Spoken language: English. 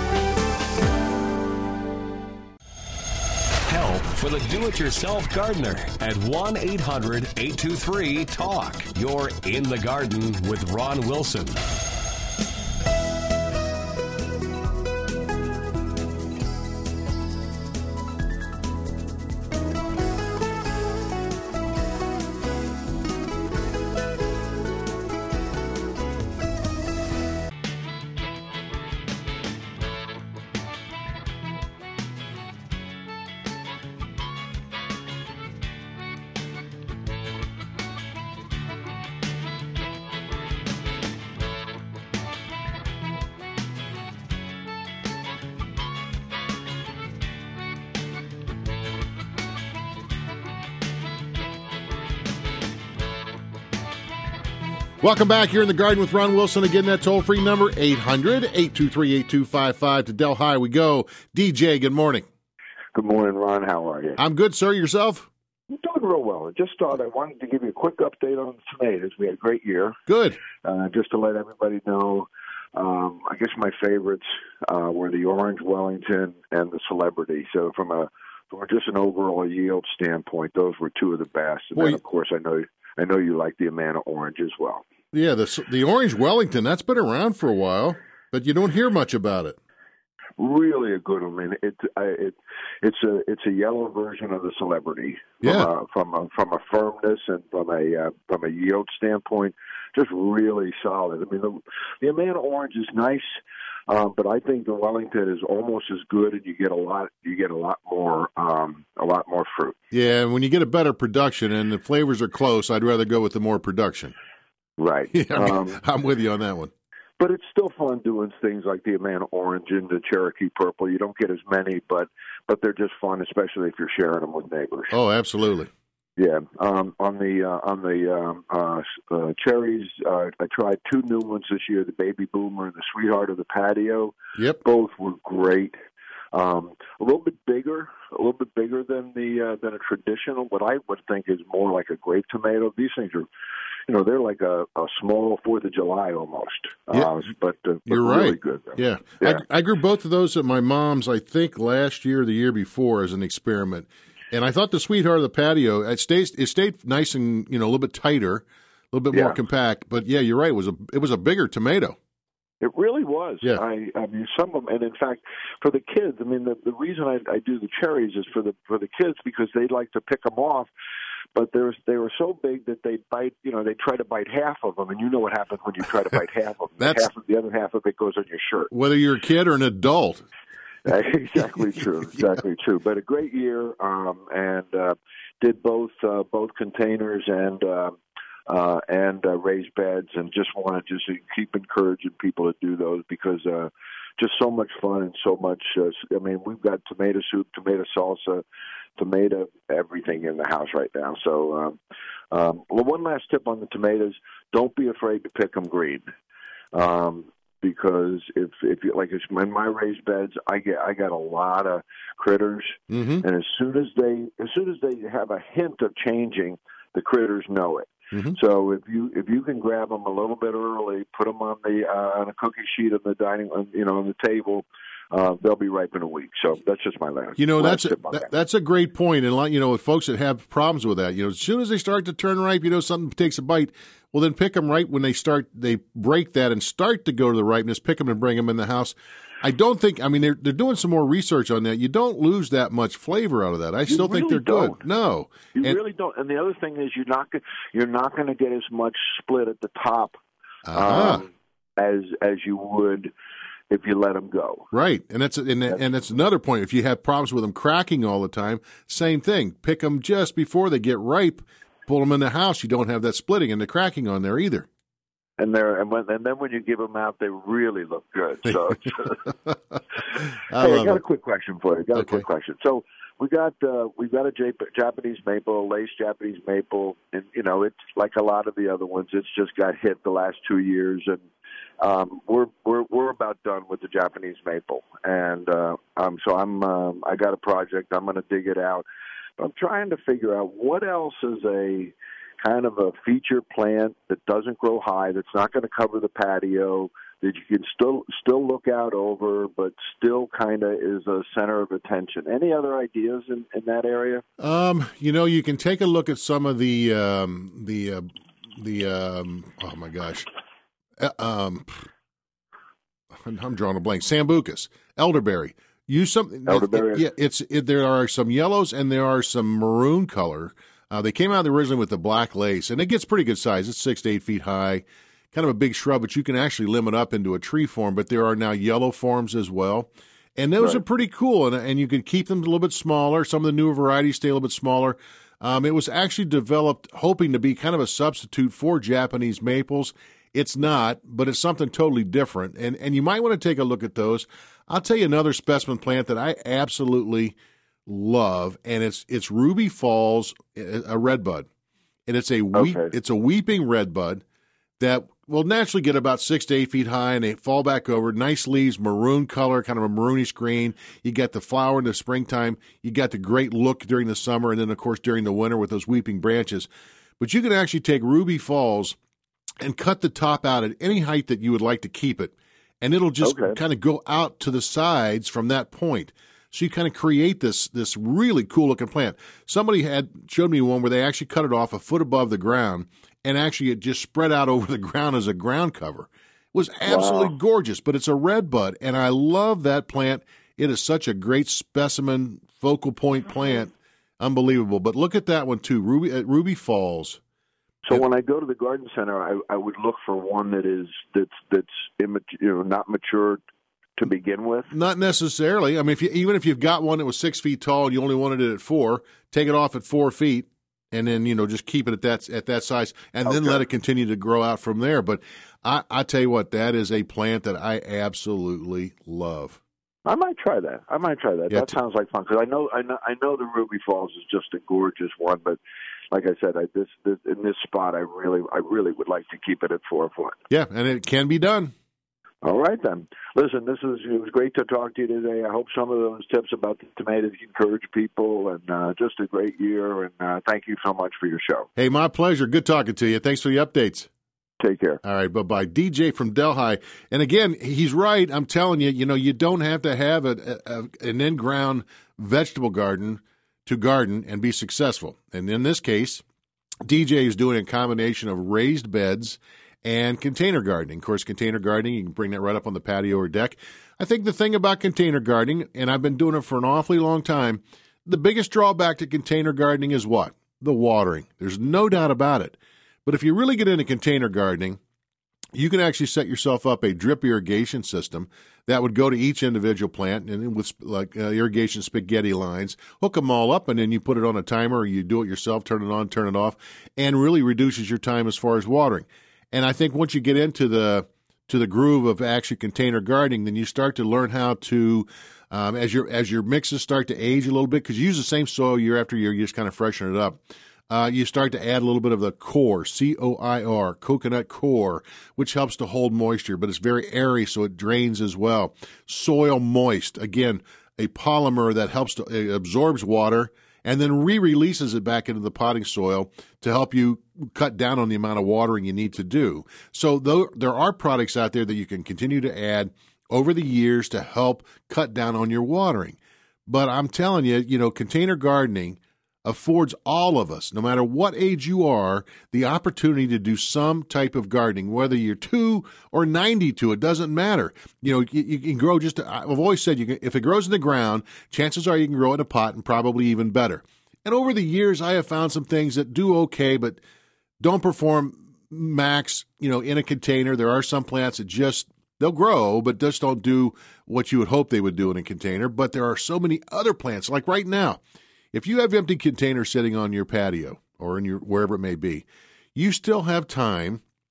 Help for the do it yourself gardener at 1 800 823 TALK. You're in the garden with Ron Wilson. Welcome back. You're in the garden with Ron Wilson. Again, that toll free number 800 823 8255. To Del High we go. DJ, good morning. Good morning, Ron. How are you? I'm good, sir. Yourself? I'm doing real well. I just thought I wanted to give you a quick update on tomatoes. We had a great year. Good. Uh, just to let everybody know, um, I guess my favorites uh, were the orange Wellington and the celebrity. So from a from just an overall yield standpoint, those were two of the best. And Well, then, you- of course, I know I know you like the Amana orange as well. Yeah, the, the Orange Wellington, that's been around for a while, but you don't hear much about it. really a good one. And it, I, it, it's a it's a yellow version of the celebrity. Yeah. From a, from a, from a firmness and from a uh, from a yield standpoint, just really solid. I mean, the the Amana Orange is nice, um, but I think the Wellington is almost as good, and you get a lot you get a lot more um, a lot more fruit. Yeah, and when you get a better production and the flavors are close, I'd rather go with the more production. Right. Yeah, I'm- Um, I'm with you on that one. but it's still fun doing things like the Amana Orange and the Cherokee Purple. You don't get as many, but but they're just fun, especially if you're sharing them with neighbors. Oh, absolutely. Yeah, um, on the uh, on the um, uh, s- uh, cherries, uh, I tried two new ones this year: the Baby Boomer and the Sweetheart of the Patio. Yep. Both were great. Um, a little bit bigger, a little bit bigger than the uh, than a traditional. What I would think is more like a grape tomato. These things are, you know, they're like a, a small Fourth of July almost. Yeah, uh, but, uh, but You're really right. good. Though. Yeah. Yeah. I, I grew both of those at my mom's, I think, last year or the year before as an experiment. And I thought the sweetheart of the patio, it stayed, it stayed nice and, you know, a little bit tighter, a little bit more Yeah. compact. But yeah, you're right. It was a, it was a bigger tomato. It really was. Yeah. I, I mean, some of them, and in fact, for the kids, I mean, the, the reason I, I do the cherries is for the for the kids because they like to pick them off, but there's they were so big that they bite. You know, they try to bite half of them, and you know what happens when you try to bite half of them. That's- half of the other half of it goes on your shirt. Whether you're a kid or an adult. exactly true. Exactly true. But a great year, um, and uh, did both uh, both containers and uh, uh, and uh, raised beds, and just want to just keep encouraging people to do those because uh, just so much fun and so much. Uh, I mean, we've got tomato soup, tomato salsa, tomato everything in the house right now. So, um, um, well, one last tip on the tomatoes: don't be afraid to pick them green. Um, because if if you like it's in my raised beds i get i got a lot of critters Mm-hmm. and as soon as they as soon as they have a hint of changing the critters know it Mhm. so if you if you can grab them a little bit early put them on the uh, on a cookie sheet on the dining on, you know on the table uh, they'll be ripe in a week so that's just my last You know, that's last a, tip on that, that. that's a great point. And, a lot- you know, with folks that have problems with that, you know, as soon as they start to turn ripe, you know, something takes a bite. Well, then pick them right when they start, they break that and start to go to the ripeness, pick them and bring them in the house. I don't think, I mean, they're, they're doing some more research on that. You don't lose that much flavor out of that. I still think really they're good. don't. No. You And- really don't. And the other thing is, you're not go- you're not going to get as much split at the top Ah. um, as as you would if you let them go. Right, and that's and, and that's another point. If you have problems with them cracking all the time, same thing. Pick them just before they get ripe, pull them in the house. You don't have that splitting and the cracking on there either. And they're and, when, and then when you give them out, they really look good. So, I hey, I love got a it. quick question for you. Got a Okay. quick question. So we got uh, we got a Jap- Japanese maple, lace Japanese maple, and you know it's like a lot of the other ones. It's just got hit the last two years, and um, we're we're we're about done with the Japanese maple, and uh, um, so I'm um, I got a project. I'm going to dig it out. But I'm trying to figure out what else is a kind of a feature plant that doesn't grow high, that's not going to cover the patio, that you can still still look out over, but still kind of is a center of attention. Any other ideas in, in that area? Um, you know, you can take a look at some of the um, the uh, the um, oh my gosh, Uh, um, I'm, I'm drawing a blank. Sambucus, elderberry. Use some Elderberry. yeah, it's it, there are some yellows and there are some maroon color. Uh, they came out originally with the black lace, and it gets pretty good size. It's six to eight feet high, kind of a big shrub, but you can actually limb it up into a tree form. But there are now yellow forms as well, and those Right. are pretty cool. And and you can keep them a little bit smaller. Some of the newer varieties stay a little bit smaller. Um, it was actually developed hoping to be kind of a substitute for Japanese maples. It's not, but it's something totally different. And and you might want to take a look at those. I'll tell you another specimen plant that I absolutely love, and it's it's Ruby Falls, a a redbud, and it's a weep, Okay. it's a weeping redbud that will naturally get about six to eight feet high and they fall back over. Nice leaves, maroon color, kind of a maroonish green. You got the flower in the springtime. You got the great look during the summer, and then of course during the winter with those weeping branches. But you can actually take Ruby Falls and cut the top out at any height that you would like to keep it, and it'll just Okay. kind of go out to the sides from that point. So you kind of create this this really cool looking plant. Somebody had showed me one where they actually cut it off a foot above the ground, and actually it just spread out over the ground as a ground cover. It was absolutely gorgeous, but it's a red bud, and I love that plant. It is such a great specimen focal point plant, unbelievable. But look at that one too, Ruby uh, Ruby Falls. So when I go to the garden center, I, I would look for one that is that's that's immature, you know, not mature to begin with. Not necessarily. I mean, if you, even if you've got one that was six feet tall and you only wanted it at four, take it off at four feet, and then you know just keep it at that at that size, and then let it continue to grow out from there. But I, I tell you what, that is a plant that I absolutely love. I might try that. I might try that. Yeah, that t- sounds like fun because I know I know I know the Ruby Falls is just a gorgeous one, but like I said, I, this, this in this spot, I really I really would like to keep it at four foot. Yeah, and it can be done. All right then. Listen, this is it was great to talk to you today. I hope some of those tips about the tomatoes encourage people, and uh, just a great year. And uh, thank you so much for your show. Hey, my pleasure. Good talking to you. Thanks for the updates. Take care. All right, bye bye. DJ from Delhi. And again, he's right. I'm telling you, you know, you don't have to have a, a, a- an in ground vegetable garden to garden and be successful. And in this case, DJ is doing a combination of raised beds and container gardening. Of course, container gardening, you can bring that right up on the patio or deck. I think the thing about container gardening, and I've been doing it for an awfully long time, the biggest drawback to container gardening is what? The watering. There's no doubt about it. But if you really get into container gardening, you can actually set yourself up a drip irrigation system that would go to each individual plant and then with sp- like uh, irrigation spaghetti lines hook them all up and then you put it on a timer or you do it yourself turn it on turn it off and really reduces your time as far as watering and i think once you get into the to the groove of actually container gardening then you start to learn how to um, as your as your mixes start to age a little bit because you use the same soil year after year you just kind of freshen it up uh, you start to add a little bit of the core, C O I R, coconut core, which helps to hold moisture, but it's very airy, so it drains as well. Soil moist, again, a polymer that helps to it absorbs water and then re-releases it back into the potting soil to help you cut down on the amount of watering you need to do. So though there are products out there that you can continue to add over the years to help cut down on your watering. But I'm telling you, you know, container gardening affords all of us, no matter what age you are, the opportunity to do some type of gardening, whether you're two or 92, it doesn't matter. You know, you, you can grow just, I've always said, you can, if it grows in the ground, chances are you can grow it in a pot and probably even better. And over the years, I have found some things that do okay, but don't perform max, you know, in a container. There are some plants that just they'll grow, but just don't do what you would hope they would do in a container. But there are so many other plants, like right now. If you have empty containers sitting on your patio or in your wherever it may be, you still have time